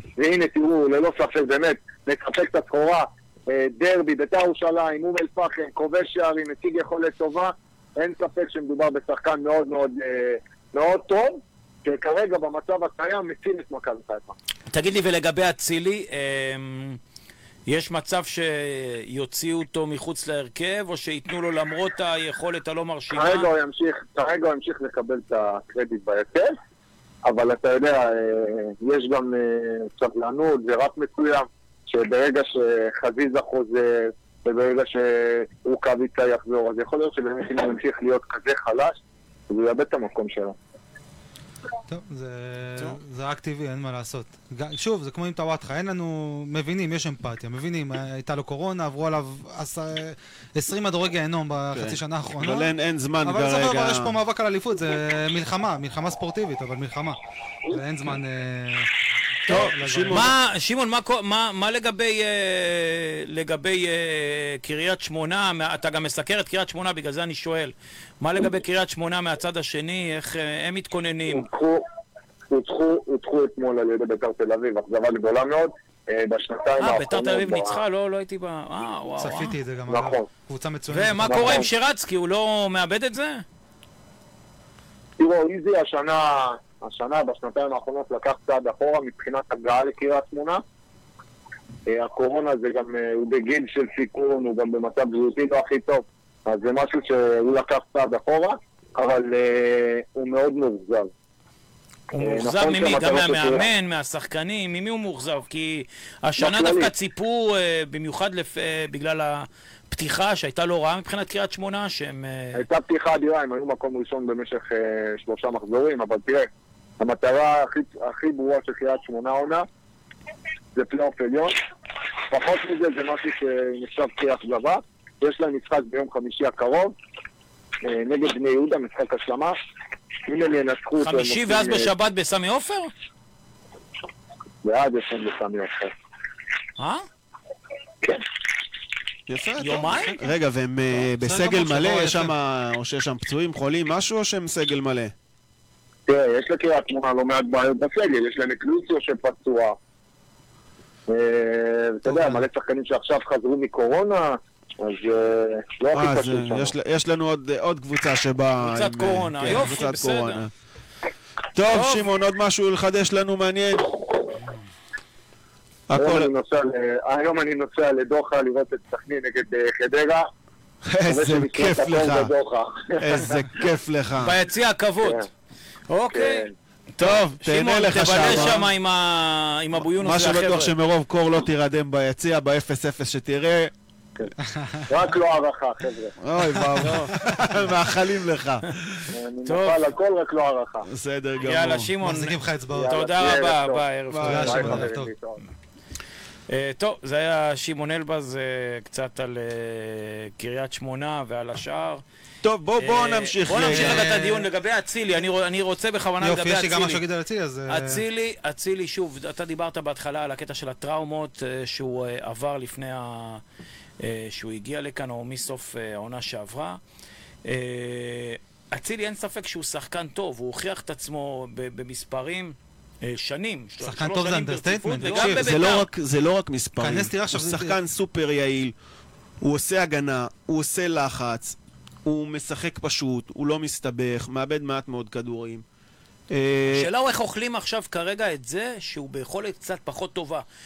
והנה תראו, ללא ספק באמת, מספק את הסחורה, אה, דרבי, בית"ר ירושלים, אום אל פחם, כובש שערים, מציג יכולת טובה. אין ספק שמדובר בשחקן מאוד מאוד, אה, מאוד טוב, שכרגע במצב הקיים מציל את מכבי חיפה. תגיד לי, ולגבי אצילי, אמ, יש מצב שיוציאו אותו מחוץ להרכב, או שייתנו לו למרות היכולת הלא מרשימה? כרגע הוא ימשיך, כרגע הוא ימשיך לקבל את הקרדיט בהרכב, אבל אתה יודע, אה, יש גם אה, סבלנות ורף מסוים, שברגע שחזיזה חוזר, וברגע שרוקאביצה יחזור, אז יכול להיות שבאמת אם הוא ימשיך להיות כזה חלש, אז הוא יאבד את המקום שלו. טוב, זה- זה רק טבעי, אין מה לעשות. ג- שוב, זה כמו עם טוואטחה, אין לנו... מבינים, יש אמפתיה, מבינים, אה, הייתה לו קורונה, עברו עליו עשר- 20 מדורי גיהנום כן. בחצי שנה האחרונה. כן. לא, אבל אין- אין זמן אבל בסופו של דבר כרגע. יש פה מאבק על אליפות, זה מלחמה, מלחמה ספורטיבית, אבל מלחמה. ואין זמן... אה, טוב, לדברים. שמעון. מה, שמעון, מה, קו- מה, מה לגבי, אה, לגבי אה, קריית שמונה? מה- אתה גם מסקר את קריית שמונה, בגלל זה אני שואל. מה לגבי קריית שמונה מהצד השני? איך אה, הם מתכוננים? הודחו, הודחו, הודחו אתמול על ידי בית"ר תל אביב, אכזבה גדולה מאוד, אה, בשנתיים אה, האחרונות. ביתר תל אביב ב- ניצחה? לא, לא הייתי ב... אה, וואו, וואו. צפיתי את זה גם, נכון. אגב. קבוצה מצוינת. ומה נכון. אה, קורה עם שרצקי? הוא לא מאבד את זה? תראו, איזי השנה, השנה, בשנתיים האחרונות, לקח צעד אחורה מבחינת הגעה לקריית שמונה. אה, הקורונה זה גם, אה, הוא בגיל של סיכון, הוא גם במצב בריאותי לא הכי טוב, אז זה משהו שהוא לקח צעד אחורה, אבל אה, הוא מאוד מאוכזב. הוא אה, מאוכזב נכון ממי? שהמטרה גם של קריית- מהמאמן, מהשחקנים? ממי הוא מאוכזב? כי השנה בכללי. דווקא ציפו, אה, במיוחד לפ- אה, בגלל הפתיחה שהייתה לא רעה מבחינת קריית שמונה, שהם... אה, הייתה פתיחה אדירה, הם היו מקום ראשון במשך אה, שלושה מחזורים, אבל תראה, המטרה הכי, הכי ברורה של קריית שמונה עונה זה פלייאוף עליון. פחות מזה זה משהו שנחשב כאכזבה. יש להם משחק ביום חמישי הקרוב, אה, נגד בני יהודה, משחק השלמה. אם הם ינצחו אותו... הם חמישי עושים, ואז אה, בשבת בסמי עופר? ואז יש להם בסמי עופר. אה? יפה, טוב. יומיים? רגע, והם אה, בסדר בסגל גמור, מלא? שבוע יש יפה. שם, אה, או שיש שם פצועים, חולים, משהו, או שהם סגל מלא? תראה, יש לקריית שמונה לא מעט בעיות בסגל, יש להם את לוציו שפצוע. אה, אתה יודע, מלא שחקנים שעכשיו חזרו מקורונה, אז אה, לא אה, הכי אז, פשוט אה, שם. יש ל- יש לנו עוד- עוד קבוצה שבאה... קבוצת עם, אה, קורונה. כן, יופי, קבוצת בסדר. קורונה. טוב, טוב. שמעון, עוד משהו לחדש לנו מעניין? היום אה, אני הכל... נוסע ל- היום אני נוסע לדוחה לראות את סכנין נגד אה, חדרה. איזה מקווה שנשמע כיף את הפועל לך. בדוחה. איזה כיף לך. ביציע הכבוד. אוקיי. כן. טוב, תהנה שמעון, לך תבלה שם. אה? שם עם ה- עם הבויונוס מה שבטוח שמרוב קור לא תירדם ביציע, ב-0-0 שתראה, רק לא הערכה, חבר'ה. אוי ואבוי, מאחלים לך. אני טוב. נפל הכל, רק לא הערכה. בסדר גמור. יאללה, שמעון. מחזיקים לך אצבעות. יאללה, תודה שיהיה רבה, ערב טוב. ביי, ערב טוב. ביי. ביי, שמעון, חברים, טוב. להתראות. אה, טוב, זה היה שמעון אלבז, אה, קצת על אה, קריית שמונה ועל השאר. טוב, בוא- בואו אה, נמשיך. בואו נמשיך אה, רגע את הדיון לגבי אצילי, אני רוצ- אני רוצה בכוונה יופי, לגבי יש לי גם משהו אצילי. להגיד על אצילי, אז... אה, אצילי, אצילי, שוב, אתה דיברת בהתחלה על הקטע של הטראומות אה, שהוא אה, עבר לפני ה... אה, שהוא הגיע לכאן, או מסוף אה, העונה שעברה. אה, אצילי, אין ספק שהוא שחקן טוב, הוא הוכיח את עצמו ב- במספרים אה, שנים. שלוש שחקן טוב זה שנים ברציפות, understatement, וגם תקשיב, זה בבית"ר. לא רק- זה לא רק מספרים, כנס תראה הוא עכשיו, זה- שחקן סופר יעיל, הוא עושה הגנה, הוא עושה לחץ, הוא משחק פשוט, הוא לא מסתבך, מאבד מעט מאוד כדורים. אה, השאלה הוא איך אוכלים עכשיו כרגע את זה שהוא ביכולת קצת פחות טובה.